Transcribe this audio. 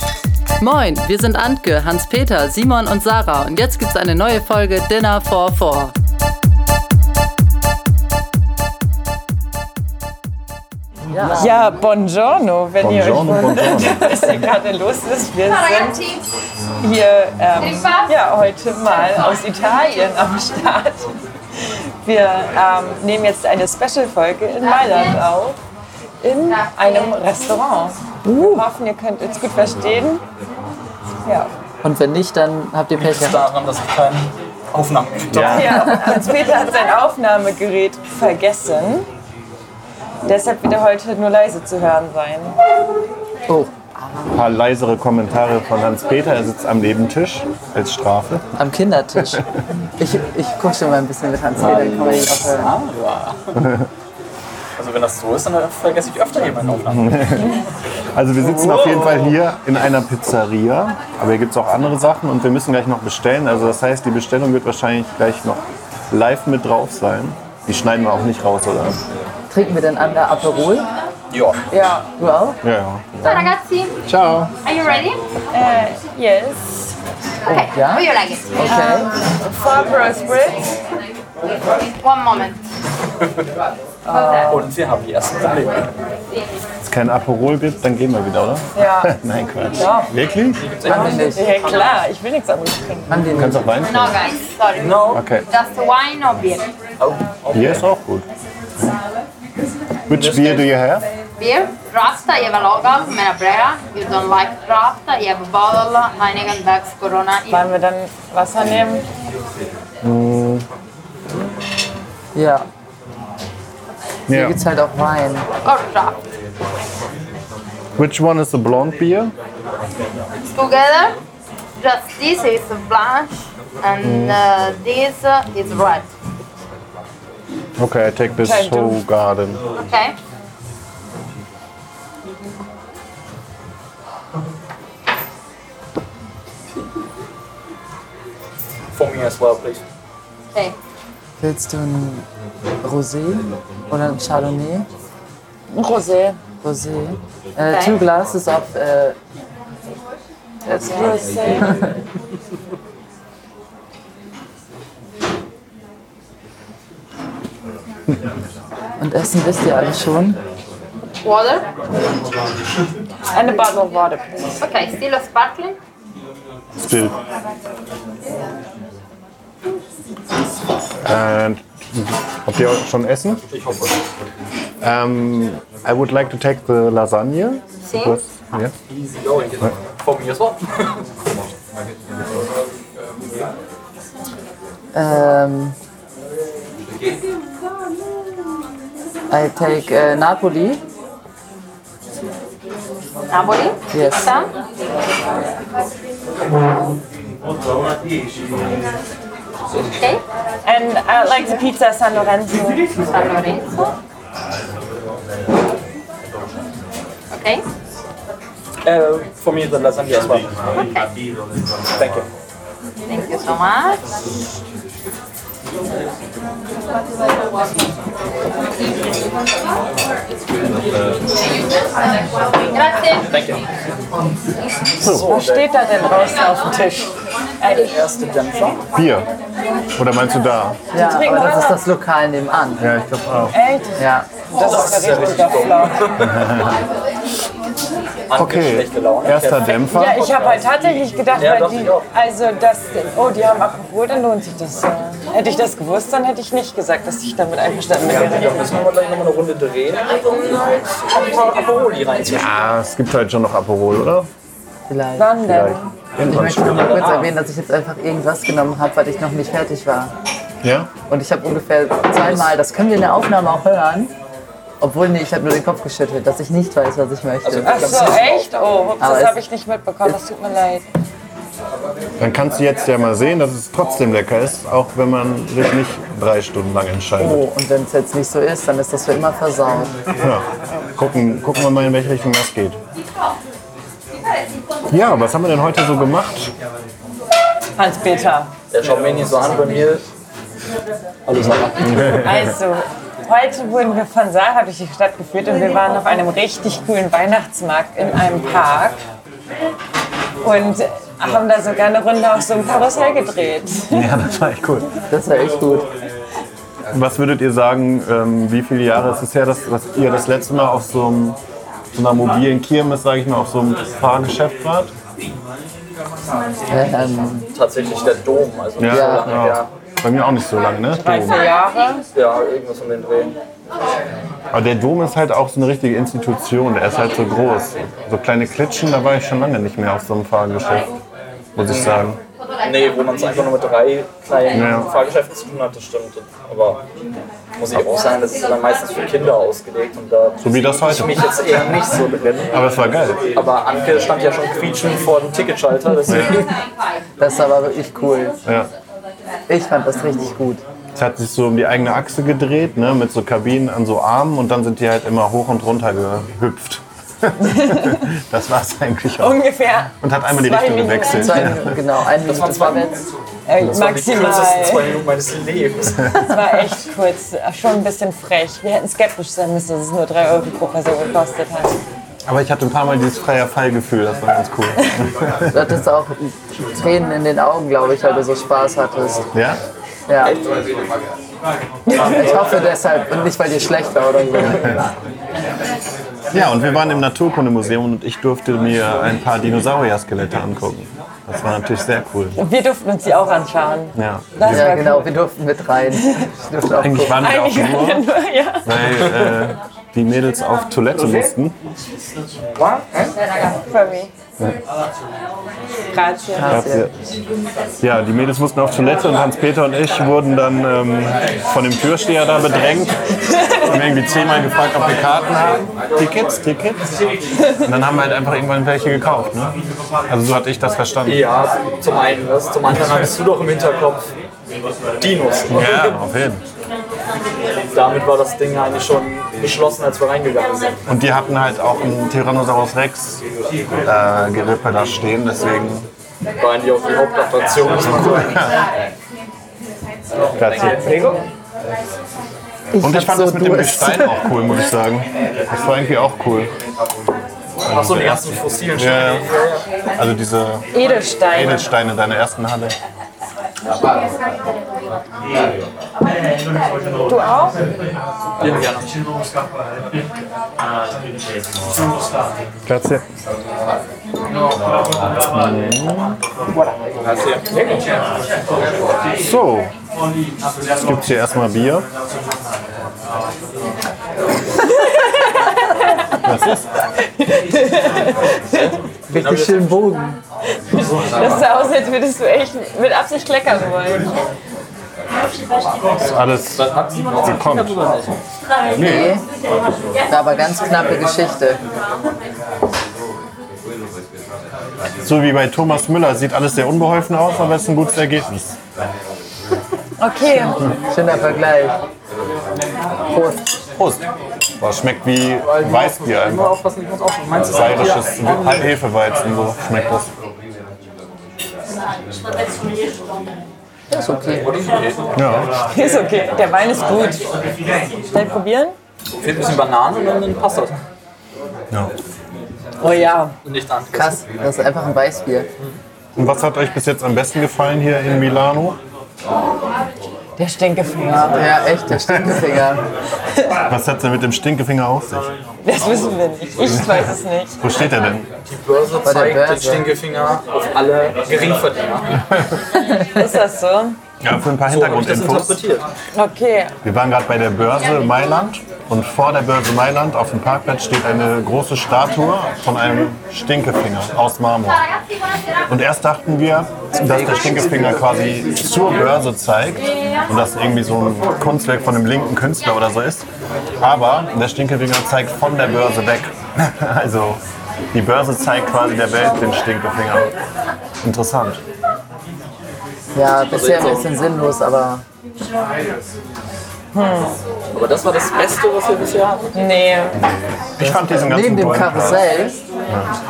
Moin, wir sind Antke, Hans-Peter, Simon und Sarah und jetzt gibt's eine neue Folge Dinner for Four. Ja, buongiorno, wenn Buongiorno, ihr euch wundert, buongiorno. was hier gerade los ist. Wir sind hier ähm, ja, heute mal aus Italien am Start. Wir ähm, nehmen jetzt eine Special-Folge in Mailand auf, in einem Restaurant. Uh. Wir hoffen, ihr könnt uns gut verstehen. Ja, Und wenn nicht, dann habt ihr Pech gehabt. daran, dass ich keine Aufnahmen Ja. ja und Peter hat sein Aufnahmegerät vergessen. Deshalb wird er heute nur leise zu hören sein. Oh, Ein paar leisere Kommentare von Hans-Peter. Er sitzt am Nebentisch als Strafe. am Kindertisch. Ich, ich kuschel mal ein bisschen mit Hans-Peter, dann kann man ihn auch hören. Also wenn das so ist, dann vergesse ich öfter hier meine Aufnahmen. Also wir sitzen auf jeden Fall hier in einer Pizzeria. Aber hier gibt es auch andere Sachen und wir müssen gleich noch bestellen. Also das heißt, die Bestellung wird wahrscheinlich gleich noch live mit drauf sein. Die schneiden wir auch nicht raus, oder? Trinken wir denn an der Aperol? Ja. Ja, Du auch? Ja, ja. Ciao ragazzi, Ciao. are you ready? äh, yes. Okay, Oh, yeah? how you like it? Okay. Barbaros Brits. One moment. Und wir haben die ersten Probleme. Wenn es kein Aperol gibt, dann gehen wir wieder, oder? Ja. Nein, Quatsch. Ja. Wirklich? Haben die nicht. ja, klar, ich will nichts anderes trinken. Haben die Du kannst nicht. auch Wein No trinken. guys, sorry. No. Okay. Just wine or beer? Bier ist auch gut. Hm. Which beer do you have? Beer, draft, I have a local, Menabrea. You don't like draft, I have a bottle, Heineken, Beck's, Corona. You Wollen wir dann Wasser nehmen? Ja, hier Yeah. gibt's halt auch Wein. or draft. Which one is the blonde beer? Together, just this is blanche Mm. and uh, this uh, is red. Okay, I take this Thank you. whole garden. Okay? For me as well, please. Okay. Willst du ein Rosé oder ein Chardonnay? Ein Rosé. Rosé. Äh, two glasses of äh, Rosé. und Essen wisst ihr alle schon. Water? Eine Bottle of water, please. Okay, still a sparkling? Still. And habt ihr schon Essen? Ich hoffe. Um, I would like to take the lasagne. See? Was? Yeah. Easy going. For me as well. Ähm, I take äh, Napoli. Napoli? Yes. Some? Okay. And I like the pizza San Lorenzo. San Lorenzo. Okay. Uh, for me the lasagna as well. Thank you. Thank you so much. Grazie. Thank you. Was steht da denn draußen auf dem Tisch? Oh, Der erste Dämpfer. Bier. Oder meinst du da? Ja, aber das ist das Lokal nebenan. Ja, ich glaube auch. Echt? Ja. Das ist ein richtiger Flau. Okay. Schlechte Laune. Erster Perfekt. Dämpfer. Ja, ich habe halt tatsächlich gedacht, Ja, weil dachte die, ich auch. also das, oh, die haben Aperol, dann lohnt sich das. ja. Hätte ich das gewusst, dann hätte ich nicht gesagt, dass ich damit einverstanden wäre. Ja, genau. müssen wir mal gleich nochmal eine Runde drehen, um halt auch mal Aperoli reinzuschauen. Ah, es gibt halt schon noch Aperol, oder? Vielleicht. Wann denn? Vielleicht. Ich Irgendwann möchte schon. nur kurz erwähnen, dass ich jetzt einfach irgendwas genommen habe, weil ich noch nicht fertig war. Ja? Und ich habe ungefähr zweimal, das können wir in der Aufnahme auch hören, obwohl, nee, ich habe nur den Kopf geschüttelt, dass ich nicht weiß, was ich möchte. Ach so, echt? Oh, ups, Aber es- das habe ich nicht mitbekommen, das tut mir leid. Dann kannst du jetzt ja mal sehen, dass es trotzdem lecker ist, auch wenn man sich nicht drei Stunden lang entscheidet. Oh, und wenn es jetzt nicht so ist, dann ist das für immer versaut. Ja. Gucken, gucken wir mal, in welche Richtung das geht. Ja, was haben wir denn heute so gemacht? Hans-Peter, Also Der schaut mir nicht so an bei mir. Hallo Sarah. also, Heute wurden wir von Sarah durch die Stadt geführt und wir waren auf einem richtig coolen Weihnachtsmarkt in einem Park und haben da sogar eine Runde auf so einem Karussell gedreht. Ja, das war echt cool. Das wäre echt gut. Was würdet ihr sagen, ähm, wie viele Jahre ist es her, dass, dass ihr das letzte Mal auf so, einem, so einer mobilen Kirmes, sage ich mal, auf so einem Fahrgeschäft wart? Ähm, Tatsächlich der Dom. Also nicht Ja. genau. so lange her. Bei mir auch nicht so lange, ne? Drei, Dom. vier Jahre. Ja, irgendwas um den Dreh. Aber der Dom ist halt auch so eine richtige Institution. Der ist halt so groß. So kleine Klitschen, da war ich schon lange nicht mehr auf so einem Fahrgeschäft, muss ich sagen. Nee, wo man es einfach nur mit drei kleinen Ja. Fahrgeschäften zu tun hat, das stimmt. Aber muss ich auch sagen, das ist dann meistens für Kinder ausgelegt und da So wie das ich heute. mich jetzt eher nicht so drin. Aber es war geil. Aber Anke stand ja schon quietschend vor dem Ticketschalter, deswegen das war wirklich cool. Ja. Ich fand das richtig gut. Es hat sich so um die eigene Achse gedreht, ne? mit so Kabinen an so Armen und dann sind die halt immer hoch und runter gehüpft. das war es eigentlich auch. Ungefähr. Und hat einmal die zwei Richtung Minuten. gewechselt. Zwei Ja. Minuten, genau, eine Das waren Minute zwei vorwärts. Äh, die kürzesten zwei maximal. Minuten meines Lebens. Das war echt kurz. Schon ein bisschen frech. Wir hätten skeptisch sein müssen, dass es nur drei Euro pro Person gekostet hat. Aber ich hatte ein paar Mal dieses freier Fallgefühl, das war ganz cool. Du hattest auch Tränen in den Augen, glaube ich, weil du so Spaß hattest. Ja? Ja. Ich hoffe deshalb und nicht, weil dir schlecht war oder so. Ja, und wir waren im Naturkundemuseum und ich durfte mir ein paar Dinosaurier-Skelette angucken. Das war natürlich sehr cool. Und wir durften uns die auch anschauen. Ja. Das Ja, war genau, wir durften mit rein. Ich durfte auch Eigentlich gucken. waren wir auch Einige nur, nur, ja. weil äh, die Mädels auf Toilette mussten. Für mich. Grazie. Ja, die Mädels mussten auf Toilette und Hans-Peter und ich wurden dann ähm, von dem Türsteher da bedrängt. Haben irgendwie zehnmal gefragt, ob wir Karten haben. Tickets, Tickets. Und dann haben wir halt einfach irgendwann welche gekauft. Ne? Also so hatte ich das verstanden. Ja, zum einen das. Zum anderen hattest du doch im Hinterkopf Dinos. Ja, auf jeden Fall. Damit war das Ding eigentlich schon beschlossen, als wir reingegangen sind. Und die hatten halt auch einen Tyrannosaurus Rex äh, Gerippe da stehen, deswegen. War eigentlich auch die Hauptattraktion. muss man sagen. Und ich hab fand so das mit dem Durst. Gestein auch cool, muss ich sagen. Das war irgendwie auch cool. Ach so, die ersten Ja, fossilen Steine. also diese Edelsteine. Edelsteine deiner ersten Halle. Du auch? Ja, ja. Grazie. So, jetzt gibt es hier erstmal Bier. Richtig schön Bogen. Das sah aus, als würdest du echt mit Absicht kleckern wollen. Ist alles gekommen. Nee. Da war ganz knappe Geschichte. So wie bei Thomas Müller sieht alles sehr unbeholfen aus, aber es ist ein gutes Ergebnis. Okay, Schöner Vergleich. Prost. Prost. Boah, schmeckt wie Weißbier Nur einfach. aufpassen, ich muss aufpassen. Meinst du das? Bayerisches Hefeweizen, so schmeckt das. Ist okay. Ja. ist okay. Der Wein ist gut. Schnell probieren? Fehlt ein bisschen Bananen und dann passt das. ja. Oh ja. Nicht an. Krass, das ist einfach ein Weißbier. Und was hat euch bis jetzt am besten gefallen hier in Milano? Der Stinkefinger. Ja, echt, der Stinkefinger. Was hat denn mit dem Stinkefinger auf sich? Das wissen wir nicht. Ich weiß es nicht. Wo steht er denn? Börse der zeigt den Börse. Stinkefinger auf alle Geringverdiener. Ist das so? Ja, für ein paar So habe ich das Hintergrundinfos. interpretiert. Okay. Wir waren gerade bei der Börse Mailand und vor der Börse Mailand auf dem Parkplatz steht eine große Statue von einem Stinkefinger aus Marmor. Ragazzi, buonasera. Und erst dachten wir, dass der Stinkefinger quasi zur Börse zeigt und das irgendwie so ein Kunstwerk von einem linken Künstler oder so ist. Aber der Stinkefinger zeigt von der Börse weg. Also die Börse zeigt quasi der Welt den Stinkefinger. Interessant. Ja, bisher ein bisschen sinnlos, aber Aber das war das Beste, was wir bisher hatten. Nee. Ich fand diesen ganzen neben dem Domplatz- Karussell